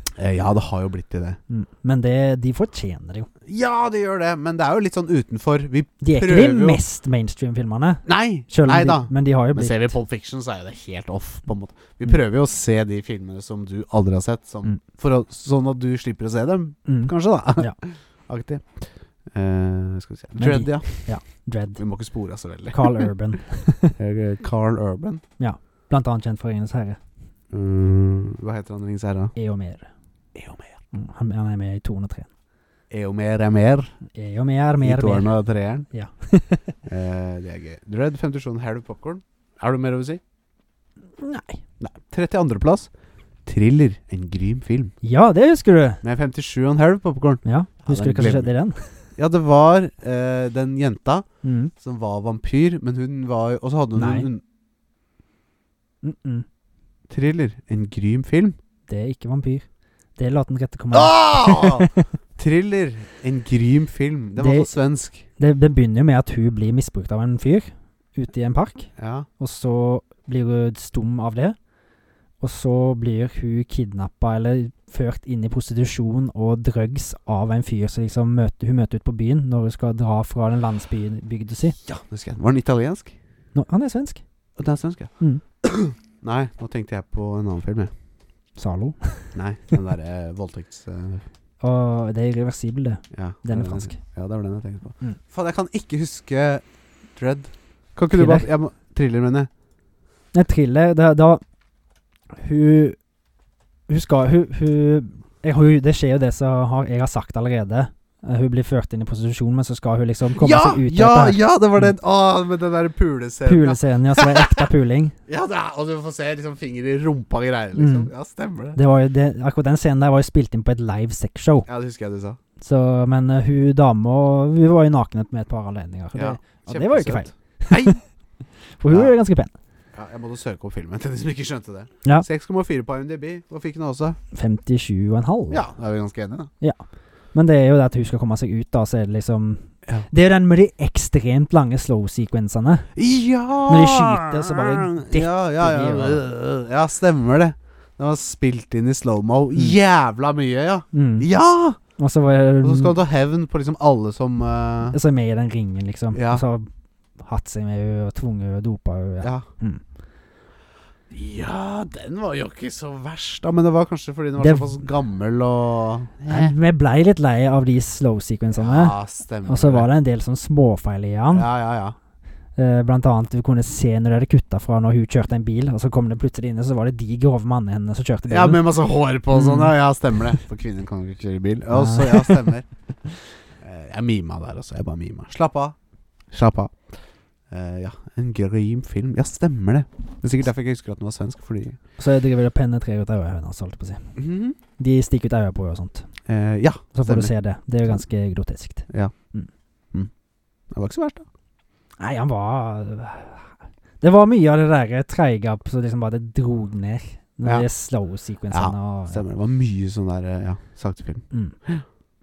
Eh, Ja, det har jo blitt til det. Mm. Men det, de fortjener det jo. Ja, det gjør det, men det er jo litt sånn utenfor. Vi De er ikke Prøver de jo. mest mainstream filmene. Nei! Selv om nei da. de, men de har jo Men blitt ser vi Pulp Fiction, så er jo det helt off, på en måte. Vi Mm. prøver jo å se de filmene som du aldri har sett, som, Mm. for å, sånn at du slipper å se dem, mm. kanskje, da. Ja. Aktig. Eh, skal vi se Men Dread, de- ja. Dread. Vi må ikke spore oss så veldig. Carl Urban. Eh, Carl Urban. Blant annet kjent fra Ringenes herre. Mm, hva heter han i Ringens herre? Eomer. Eomer. Mm. Han, han er med i 203. Eomer er mer. Eomer, mer, I toeren mer. og treeren. Ja. Eh, det er gøy. Dread 57 Harry Popcorn. Er du mer å si? Nei. Nei. 32.-plass. Thriller. En grym film. Ja, det husker du! Med 57 og en halv popkorn. Ja, Husker den du hva som glemmer skjedde i den? Ja, det var eh, den jenta Mm. som var vampyr, men hun var Og så hadde hun Nei. en un- Mm -mm. thriller. En grym film. Det er ikke vampyr. Det lar den rette komme. Ah! thriller. En grym film. Den var Det- så svensk. Det, det begynner jo med at hun blir misbrukt av en fyr ute i en park. Ja. Og så blir hun stum av det. Og så blir hun kidnappa eller ført inn i prostitusjon og drugs av en fyr som liksom møter, hun møter ut på byen når hun skal dra fra den landsbygda si. ja nå husker jeg. Var den italiensk? Nå, han er svensk. Og den er svensk, ja. Mm. Nei, nå tenkte jeg på en annen film, jeg. Zalo. Nei, den derre eh, voldtekts... eh, Og det er irreversibel, det. Ja, Den er det fransk. Ja, det var den jeg tenkte på. Mm. Faen, jeg kan ikke huske Dread. Kan ikke du Thriller. bare jeg må, Thriller, mener jeg. Nei, thriller Da, da Hun Hun skal Hun, hun, jeg, hun Det skjer jo det som har, jeg har sagt allerede. Eh, Hun blir ført inn i prostitusjon, men så skal hun liksom komme ja, seg ut ja, av dette. ja, det var den Å, med den der pulescenen. ja. Pulescenen, ja. Som er ekte puling. Ja, det er, og du får se liksom finger i rumpa og greier, liksom. Mm. Ja, stemmer det. Det var jo det, akkurat den scenen der var jo spilt inn på et live sexshow. Ja, det husker jeg du sa. Så, men eh, hun dama Hun var jo nakenet med et par anledninger. Ja, Det, ja, det var jo ikke kjempesøt. feil. For hun Ja. er jo ganske pen. Ja, jeg måtte søke opp filmen til de som ikke skjønte det. Ja. 6,4 på IMDb. Hva fikk den også? 57,5. Ja, da er vi ganske enige, da. Men det er jo det at hun skal komme seg ut, da, så er det liksom Ja. Det er jo den med de ekstremt lange slow-sekvensene. Ja! Når de skyter, så bare detter ja, ja, de, ja, ja. og- ja, stemmer det. Den var spilt inn i slow-mo jævla mye, ja. Mm. Ja! Og så var det Og så skal han ta hevn på liksom alle som eh, Så er med i den ringen, liksom. Ja. Og så har hatt seg med henne og tvunget henne og dopa henne. Ja. Ja. Mm. Ja, den var jo ikke så verst, da. Men det var kanskje fordi den var Det- såpass gammel og Men Vi blei litt lei av de slow-sekvensene. Ja, stemmer sånn, Og så var det en del sånn småfeil i han. Ja, ja, ja. Eh, blant annet du kunne se når de hadde kutta fra når hun kjørte en bil, og så kom det plutselig inne, så var det de grove mannene hennes som kjørte bilen. Ja, Med masse hår på og sånn. Mm. Ja, ja, stemmer det. For kvinner kan jo ikke kjøre bil. Ja, så ja, stemmer. jeg mima der, altså. Jeg bare mima. Slapp av. Slapp av. Eh, ja, en grim film. Ja, stemmer det. Det er sikkert derfor jeg ikke husker at den var svensk, fordi Så jeg driver og penetrerer ut øya hennes, holdt jeg på å si. Mhm. De stikker ut øya på henne og sånt. Eh, Ja, Så får Stemmer. du se det. Det er jo ganske groteskt. det var ikke så verst, da. Nei, han var eh, Det var mye av det derre treigap som liksom bare drog ned. Når Ja. det er slow-sekvensene og Stemmer. Det var mye sånn der eh, ja, sakte film. mm.